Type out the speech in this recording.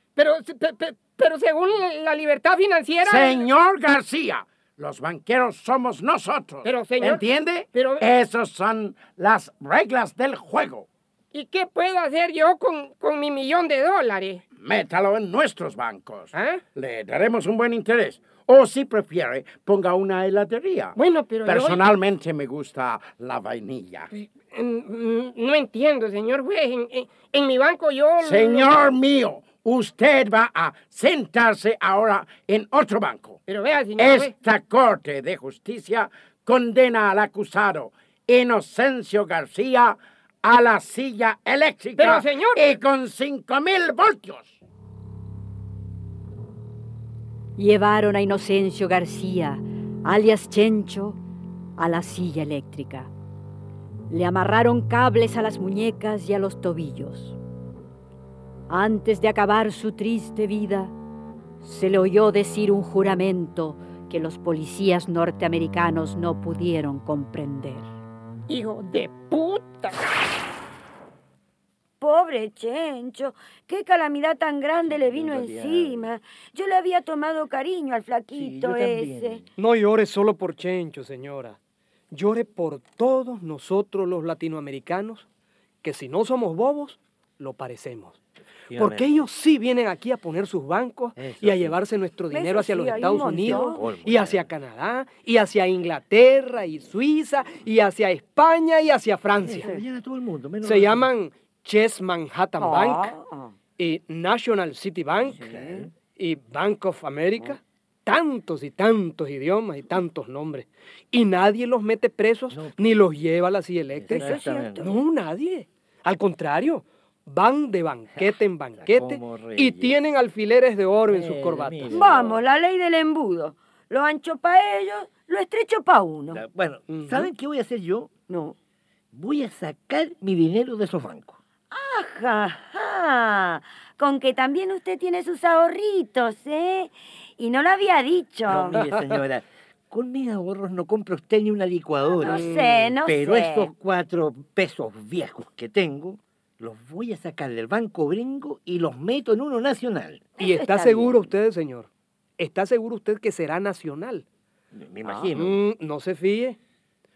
Pero, se- pe- pe- pero según la libertad financiera. Señor García, los banqueros somos nosotros. Pero, señor- ¿Entiende? pero- Esas son las reglas del juego. ¿Y qué puedo hacer yo con, con mi millón de dólares? Métalo en nuestros bancos. ¿Ah? Le daremos un buen interés. O si prefiere, ponga una heladería. Bueno, pero. yo- Personalmente me gusta la vainilla. Mm, mm, No entiendo, señor juez. En, en- en mi banco yo. lo- Señor mío, usted va a sentarse ahora en otro banco. Pero vea, señor juez. Esta Corte de Justicia condena al acusado Inocencio García a la silla eléctrica. Pero, señor- Y con 5.000 voltios. Llevaron a Inocencio García, alias Chencho, a la silla eléctrica. Le amarraron cables a las muñecas y a los tobillos. Antes de acabar su triste vida, se le oyó decir un juramento que los policías norteamericanos no pudieron comprender. Hijo de puta. Pobre Chencho, qué calamidad tan grande le vino encima. Yo le había tomado cariño al flaquito ese. No llore solo por Chencho, señora. Llore por todos nosotros los latinoamericanos, que si no somos bobos, lo parecemos. Porque ellos sí vienen aquí a poner sus bancos y a sí. llevarse nuestro Eso dinero hacia sí, los hay un Estados montón. Unidos Colmo, y hacia Canadá y hacia Inglaterra y Suiza y hacia España y hacia Francia. todo el mundo. menos Se nosotros. llaman Chess Manhattan Ah, Bank ah. y National City Bank y Bank of America. Tantos y tantos idiomas y tantos nombres. Y nadie los mete presos ni los lleva a la silla eléctrica. Eso es cierto. No, nadie. Al contrario, van de banquete en banquete Ah, Como y reyes. tienen alfileres de oro en Eh, sus corbatas. Vamos, la ley del embudo. Lo ancho para ellos, lo estrecho para uno. Bueno, ¿saben qué voy a hacer yo? No. Voy a sacar mi dinero de esos bancos. Ajá, con que también usted tiene sus ahorritos, ¿eh? Y no lo había dicho. No, mire, señora, con mis ahorros no compro usted ni una licuadora. No sé, no Pero sé. esos cuatro pesos viejos que tengo, los voy a sacar del banco gringo y los meto en uno nacional. ¿Y está seguro usted, señor? ¿Está seguro usted que será nacional? Ah. Me imagino. Mm, no se fíe.